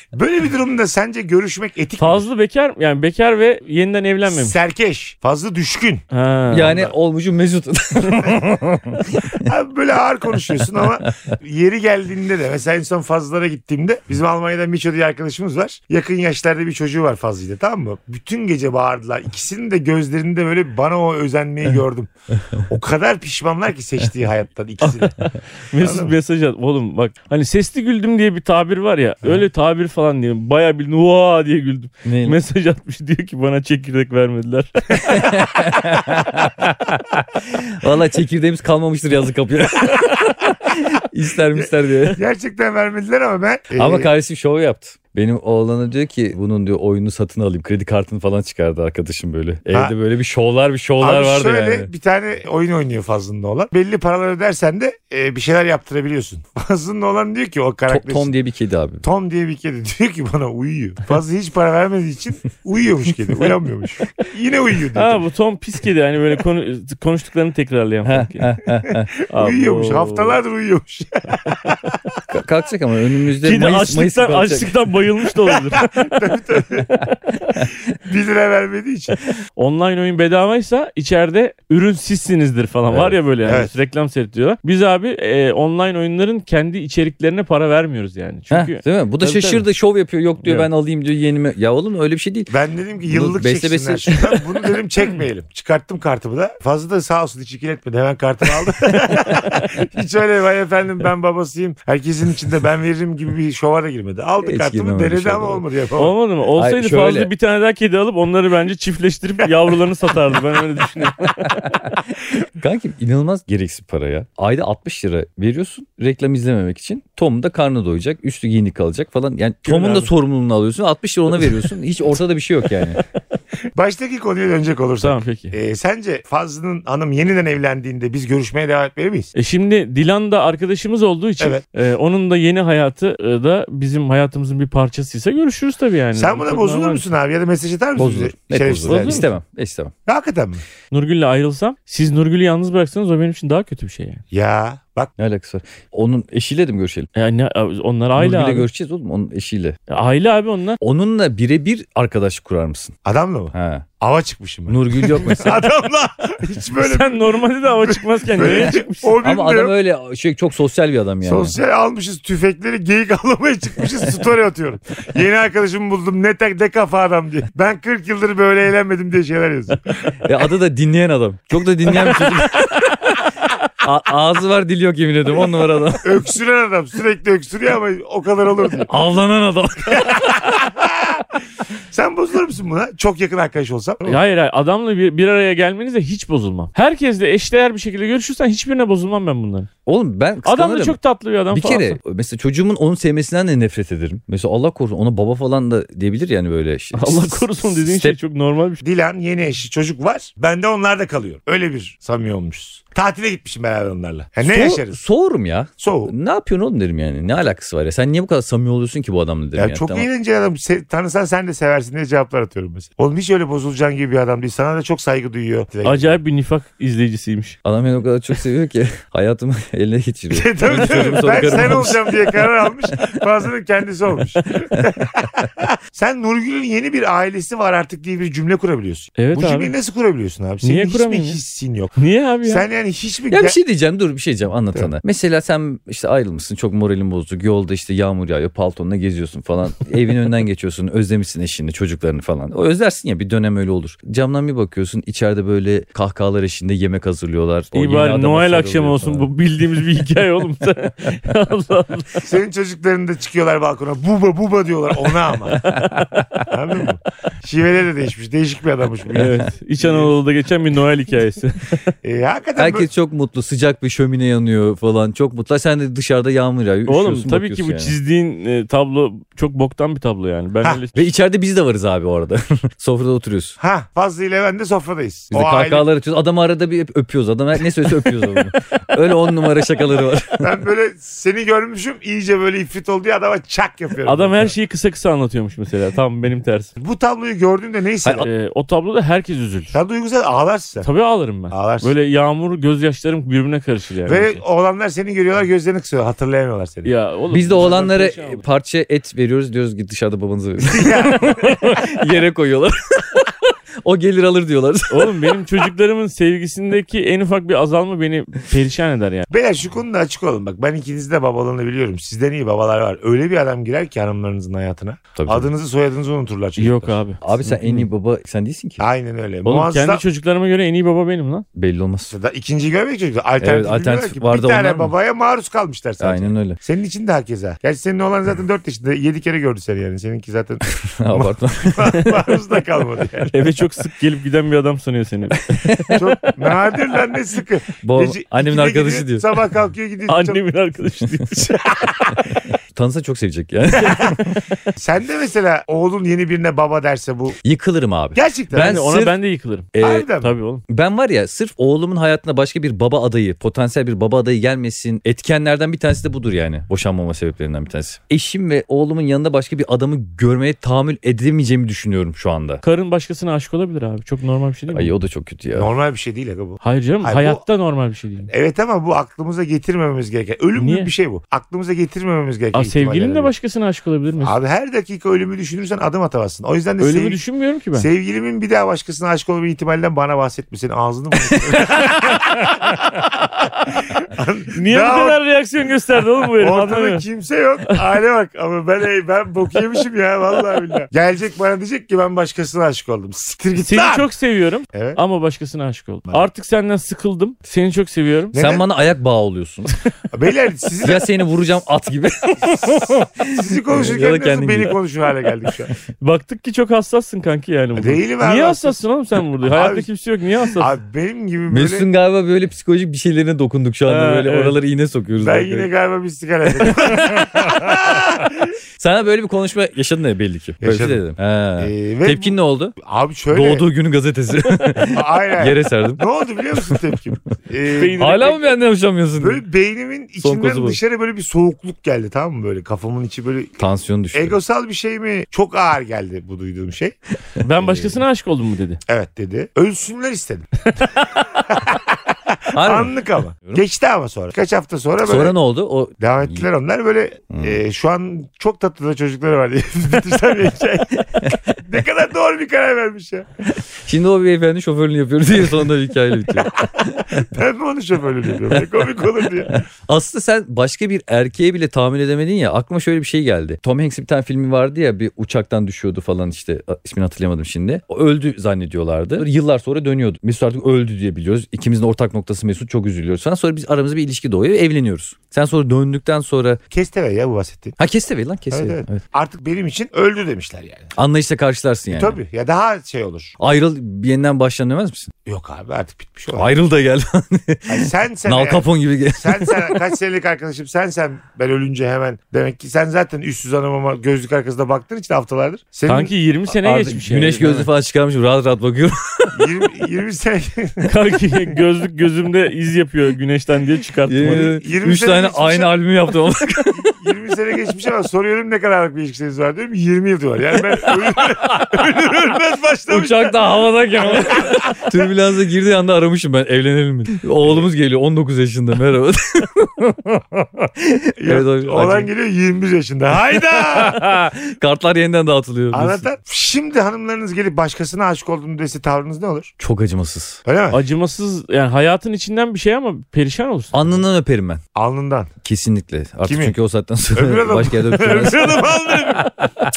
Böyle bir durumda sence görüşmek etik mi? Fazlı bekar yani bekar ve yeniden evlenmemiş. Serkeş. Fazla düşkün. Ha, Yani olmuşum Mesut. Abi böyle ağır konuşuyorsun ama yeri geldiğinde de mesela en son Fazlılara gittiğimde bizim Almanya'da Miço diye arkadaşımız var. Yakın yaşlarda bir çocuğu var Fazlı'yla tamam mı? Bütün gece bağırdılar. İkisinin de gözlerinde böyle bana o özenmeyi gördüm. O kadar pişmanlar ki seçtiği hayattan ikisi de. Mesut Anladım. mesaj at. Oğlum bak hani sesli güldüm diye bir tabir var ya. Öyle tabir falan diyelim. Baya bir nuva diye güldüm. Neyle? Mesaj atmış diyor ki bana çekirdek vermediler. Valla çekirdeğimiz kalmamıştır yazık kapıya. ister mi ister diye. Gerçekten vermediler ama ben. e, Ama kardeşim şov yaptı. Benim oğlana diyor ki bunun diyor oyunu satın alayım. Kredi kartını falan çıkardı arkadaşım böyle. Evde Ha. böyle bir şovlar bir şovlar Abi vardı şöyle yani. bir tane oyun oynuyor Fazlı'nın olan. Belli paralar ödersen de e, bir şeyler yaptırabiliyorsun. Fazlı'nın olan diyor ki o To- karakter. Tom, Tom diye bir kedi abi. diye bir kedi diyor ki bana uyuyor. Fazlı hiç para vermediği için uyuyormuş kedi. Uyanmıyormuş. Yine uyuyor diyor. ha bu Tom pis kedi hani böyle konu- konuştuklarını tekrarlayan. Ha, fakir. ha, ha, ha. Abo. uyuyormuş. Haftalardır uyuyormuş. Ka- Kalkacak ama önümüzde Kedi Mayıs, Mayıs açlıktan, kalkacak. açlıktan bayılmış da olabilir. bir lira vermediği için. Online oyun bedavaysa içeride ürün sizsinizdir falan. Evet. Var ya böyle yani Evet. reklam seyrediyorlar. Biz abi e, online oyunların kendi içeriklerine para vermiyoruz yani. Ha, Çünkü değil mi? Bu da Tabii, şaşırdı şov yapıyor. Yok diyor Yok. ben alayım diyor yenime. Ya oğlum öyle bir şey değil. Ben dedim ki Bunu yıllık beste çeksinler. beste- şuradan. Bunu dedim çekmeyelim. Çıkarttım kartımı da. Fazla da sağ olsun hiç ikiletmedi. Hemen kartımı aldı. hiç öyle vay efendim ben babasıyım. Herkesin içinde ben veririm gibi bir şova da girmedi. Aldı Hiç kartımı girmem öyle denedi şova. ama olmadı yapamadı. Olmadı mı? Olsaydı Hayır, şöyle. fazla bir tane daha kedi alıp onları bence çiftleştirip yavrularını satardı. Ben öyle düşünüyorum. Kankim inanılmaz gereksiz para ya. Ayda 60 lira veriyorsun reklam izlememek için. Tom'un da karnı doyacak. Üstü giyinik kalacak falan. Yani Tom'un da abi. sorumluluğunu alıyorsun. 60 lira ona veriyorsun. Hiç ortada bir şey yok yani. Baştaki konuya dönecek olursak. tamam peki. Ee, sence Fazlı'nın hanım yeniden evlendiğinde biz görüşmeye devam etmeli miyiz? E şimdi Dilan da arkadaşımız olduğu için Evet. e, onun da yeni hayatı e, da bizim hayatımızın bir parçasıysa görüşürüz tabii yani. Sen buna Çok bozulur normal. musun abi ya da mesaj atar mısın? Bozulur. bize? Net Şerefsiz bozulur. herif. İstemem. İstemem. Hakikaten mi? Nurgül'le ayrılsam siz Nurgül'ü yalnız bıraksanız o benim için daha kötü bir şey yani. Ya bak Ne alakası var? Onun eşiyle de mi görüşelim? yani E, ne- onlar aile Aile abi. E, görüşeceğiz oğlum onun eşiyle. aile abi onlar. Onunla birebir arkadaşlık kurar mısın? adamla mı? Ha. Ava çıkmışım ben. Nurgül yok mesela. adamla hiç böyle Sen normalde de hava çıkmazken nereye böyle çıkmışsın? o Ama bilmiyorum. adam öyle şey çok sosyal bir adam yani. Sosyal almışız tüfekleri geyik avlamaya çıkmışız story atıyorum. Yeni arkadaşımı buldum ne tek ne kafa adam diye. Ben 40 yıldır böyle eğlenmedim diye şeyler yazıyorum. Ve E, adı da dinleyen adam. Çok da dinleyen bir çocuk. A- ağzı var dili yok yemin ediyorum. On numara adam. Öksüren adam sürekli öksürüyor ama o kadar olur diye. Avlanan adam. Sen bozulur musun buna? Çok yakın arkadaş olsam. E, Hayır hayır adamla bir, bir araya gelmenize hiç bozulmam. Herkesle eşdeğer bir şekilde görüşürsen hiçbirine bozulmam ben bunların. Oğlum ben kıskanırım. Adam da çok tatlı bir adam bir falan. kere mesela çocuğumun onu sevmesinden de nefret ederim. Mesela Allah korusun ona baba falan da diyebilir yani böyle. işte. Allah korusun dediğin şey Step- çok normal bir şey. Dilan yeni eşi çocuk var. Ben de onlarda kalıyorum. Öyle bir samimi olmuşuz. Tatile gitmişim beraber onlarla. Ya ne Soğur- yaşarız? Soğurum ya. Soğuk. Ne yapıyorsun oğlum derim yani. Ne alakası var ya. Sen niye bu kadar samimi oluyorsun ki bu adamla derim. Ya yani. çok Tamam. eğlenceli adam. Se- tanısan sen de seversin diye cevaplar atıyorum mesela. Oğlum hiç öyle bozulacağın gibi bir adam değil. Sana da çok saygı duyuyor. Acayip bir nifak izleyicisiymiş. Adam beni o kadar çok seviyor ki hayatımı eline geçiriyor. E, Tabii, tabii. Çocuğum sonra Ben karım sen olmuş. olacağım diye karar almış. Fazlının kendisi olmuş. sen Nurgül'ün yeni bir ailesi var artık diye bir cümle kurabiliyorsun. Evet Bu abi. cümleyi nasıl kurabiliyorsun abi? Senin Niye hiç mi kuramıyorum ya? hissin yok? Niye abi ya? Sen yani Yani hiç mi? Ya bir Ge- şey diyeceğim dur bir şey diyeceğim anlatana. Mesela sen işte ayrılmışsın çok moralin bozuk. Yolda işte yağmur yağıyor paltonla geziyorsun falan. Evin önünden geçiyorsun özlemişsin eşini çocuklarını falan. O özlersin ya bir dönem öyle olur. Camdan bir bakıyorsun içeride böyle kahkahalar eşinde yemek hazırlıyorlar. O İyi yeni bari adam Noel masaya akşamı oluyor olsun falan. bu bildiğimiz bir hikaye oğlum. Allah Allah. Senin çocukların da çıkıyorlar balkona. Buba buba diyorlar ona ama. Anladın mı? Şiveleri de değişmiş. Değişik bir adammış bu. Evet. İç Ee, Anadolu'da geçen bir Noel hikayesi. Ee, hakikaten Herkes çok mutlu sıcak bir şömine yanıyor falan çok mutlu. Sen de dışarıda yağmur yağıyor. Oğlum üşüyorsun, tabii ki bu bakıyorsun yani. çizdiğin e, tablo çok boktan bir tablo yani. Ben Ha. öyle Ve içeride biz de varız abi orada. Sofrada oturuyoruz. Ha Fazlı ile ben de sofradayız. Biz de O aile- kahkahalar atıyoruz. Adamı arada bir öpüyoruz. Adam her- ne söylese öpüyoruz onu. Öyle on numara şakaları var. Ben böyle seni görmüşüm iyice böyle ifrit oldu ya adama çak yapıyorum. Adam her şeyi kısa kısa anlatıyormuş mesela. Tam benim tersim. Bu tabloyu gördüğümde neyse. E, o tabloda herkes üzülür. Sen duygusal ağlarsın. sen. Tabii ağlarım ben. Ağlarsın. Böyle yağmur, gözyaşlarım birbirine karışır yani. Ve oğlanlar seni görüyorlar gözlerini kısıyor. Hatırlayamıyorlar seni. ya oğlum, Biz de oğlanlara perişan oldum. parça et veriyoruz diyoruz ki dışarıda babanıza verin. Yere koyuyorlar. o gelir alır diyorlar. Oğlum benim çocuklarımın sevgisindeki en ufak bir azalma beni perişan eder yani. Beyler şu konuda açık olun bak ben ikinizin de babalığını biliyorum. Sizden iyi babalar var. Öyle bir adam girer ki hanımlarınızın hayatına. Tabii. Adınızı soyadınızı unuturlar çocuklar. Yok abi. Abi sen en iyi baba sen değilsin ki. Aynen öyle. Oğlum Muazzam. kendi çocuklarıma göre en iyi baba benim lan. Belli olmaz. Da ikinciyi görmek çocuklar. Alternatif, Evet, bilmiyorlar alternatif ki. vardı Bir onlar tane mı? babaya maruz kalmışlar sadece. Aynen öyle. Senin için de herkese. Gerçi senin olan zaten 4 yaşında 7 kere gördü seni yani. Seninki zaten Abartma. maruz da kalmadı yani. Eve çok sık gelip giden bir adam sanıyor seni. Çok nadir lan ne sıkı. Babam- Gece annemin ikide arkadaşı gidiyor, diyor. Sabah kalkıyor gidiyor. Annemin arkadaşı şey. diyor. Tanısa çok sevecek yani. Çok- Sen de mesela oğlun yeni birine baba derse bu. Yıkılırım abi. Gerçekten. Ben- Ben... Yani ona Sırf- ben de yıkılırım. Ee, Harbiden. mi? Tabii oğlum. ben var ya sırf oğlumun hayatına başka bir baba adayı, potansiyel bir baba adayı gelmesin etkenlerden bir tanesi de budur yani. Boşanmama sebeplerinden bir tanesi. Eşim ve oğlumun yanında başka bir adamı görmeye tahammül edemeyeceğimi düşünüyorum şu anda. Karın başkasına aşık olabilir abi. Çok normal bir şey değil mi? Ay o da çok kötü ya. Normal bir şey değil aga bu. Hayır canım Hayır, bu- hayatta normal bir şey değil. Evet ama bu aklımıza getirmememiz gereken. Ölüm Niye? gibi bir şey bu. Aklımıza getirmememiz gereken. Aa, sevgilin de ihtimallerden başkasına aşık olabilir mi? biri. Abi her dakika ölümü düşünürsen adım atamazsın. O yüzden de Ölümü sevgi- düşünmüyorum ki ben. Sevgilimin bir daha başkasına aşık olma ihtimalinden bana bahsetmesin. Ağzını mı? Niye Daha- bu kadar reaksiyon gösterdi oğlum bu herif? Ortada Anlamıyorum. kimse yok. Aile bak ama ben ey, ben bok yemişim ya vallahi billahi. Gelecek bana diyecek ki ben başkasına aşık oldum. Siktir git Seni lan. çok seviyorum Evet. ama başkasına aşık oldum. Ben- Artık senden sıkıldım. Seni çok seviyorum. Ne- Sen bana ayak bağı oluyorsun. Beyler sizi, ya seni vuracağım at gibi. sizi Ya konuşurken da nasıl kendin beni gibi. konuşur hale geldik şu an. Baktık ki çok hassassın kanki yani. burada. Değilim abi. Niye hassassın oğlum sen burada? Abi- Hayatta kimse yok. Niye hassassın? Abi benim gibi böyle Mesut'un galiba böyle psikolojik bir şeylerine dokunduk şu anda. Ha, böyle evet. oraları iğne sokuyoruz. ben arkaya. yine galiba bir sigara Ee, yakaladım. Sana böyle bir konuşma yaşadın ya belli ki. Böyle bir şey Yaşadım. dedim. Ha. Ee, ve Tepkin ne oldu? bu- abi şöyle. Doğduğu günün gazetesi. Aynen. Yere serdim. Ne oldu biliyor musun tepkim? Ee, Beynine- Hala mı benden hoşlanmıyorsun? diye. böyle beynimin kozu içinden bu. dışarı böyle bir soğukluk geldi tamam mı böyle kafamın içi böyle Tansiyon düştü. egosal bir şey mi? Çok ağır geldi bu duyduğum şey. Ben başkasına aşık oldum mu dedi. Evet dedi. Ölsünler istedim. Harbi mi? Anlık ama. Geçti ama sonra. Kaç hafta sonra böyle Sonra ne oldu? O devam ettiler onlar. Böyle Hmm. e, şu an çok tatlı da çocukları var diye bitirsem ya hikaye. ne kadar doğru bir karar vermiş ya. şimdi o beyefendi şoförünü yapıyor diye sonunda hikaye bitiyor. Ben mi onu şoförlü diyorum? Ne komik olur diye. Aslında sen başka bir erkeğe bile tahmin edemedin ya. Aklıma şöyle bir şey geldi. Tom Hanks'in bir tane filmi vardı ya bir uçaktan düşüyordu falan işte A- ismini hatırlayamadım şimdi. O öldü zannediyorlardı. Böyle Yıllar sonra dönüyordu. Mesut artık öldü diye biliyoruz. İkimizin ortak noktası Mesut çok üzülüyoruz falan. Sonra biz aramızda bir ilişki doğuyor ve evleniyoruz. Sen sonra döndükten sonra Kesteve ya bu bahsettiğim. ha kesteve lan kesteve. Evet, evet. Artık benim için öldü demişler yani. Anlayışla karşılarsın yani. Tabii ya daha şey olur. Ayrıl yeniden başlan demez misin? Yok abi artık bitmiş o. Ayrıl da gel. Ay, sen sen Nal eğer- Capone gibi gel. sen sen kaç senelik arkadaşım sen sen ben ölünce hemen demek ki sen zaten üstsüz anamama gözlük arkasında baktığın için haftalardır. Senin Kanki 20 sene Artık geçmiş. yani. güneş gözlü falan çıkarmışım rahat rahat bakıyorum. 20, 20 sene Kanki gözlük gözümde iz yapıyor güneşten diye çıkarttım. onu. 20 Üç sene tane geçmiş aynı ya. albümü yaptım ama. 20 sene geçmiş ama soruyorum ne kadarlık bir ilişkiniz var diyorum 20 yıl diyorlar. Yani ben ölür, ölür ölmez başlamış. Uçakta havadayken türbülansa girdiği anda aramışım ben evlenelim mi? Oğlumuz geliyor 19 yaşında merhaba. Ya, Evet, o- Olan acayip. geliyor 21 yaşında. Hayda! Kartlar yeniden dağıtılıyor. Anlatan. Şimdi hanımlarınız gelip başkasına aşık olduğunu dese tavrınız ne olur? Çok acımasız. Öyle mi? Acımasız yani hayatın içinden bir şey ama perişan olursun. Alnından öperim ben. Alnından. Kesinlikle. Artık Kimi? çünkü o saatten Öbür sonra adam. başka yerde öptürmez. şey Öbür adam aldı.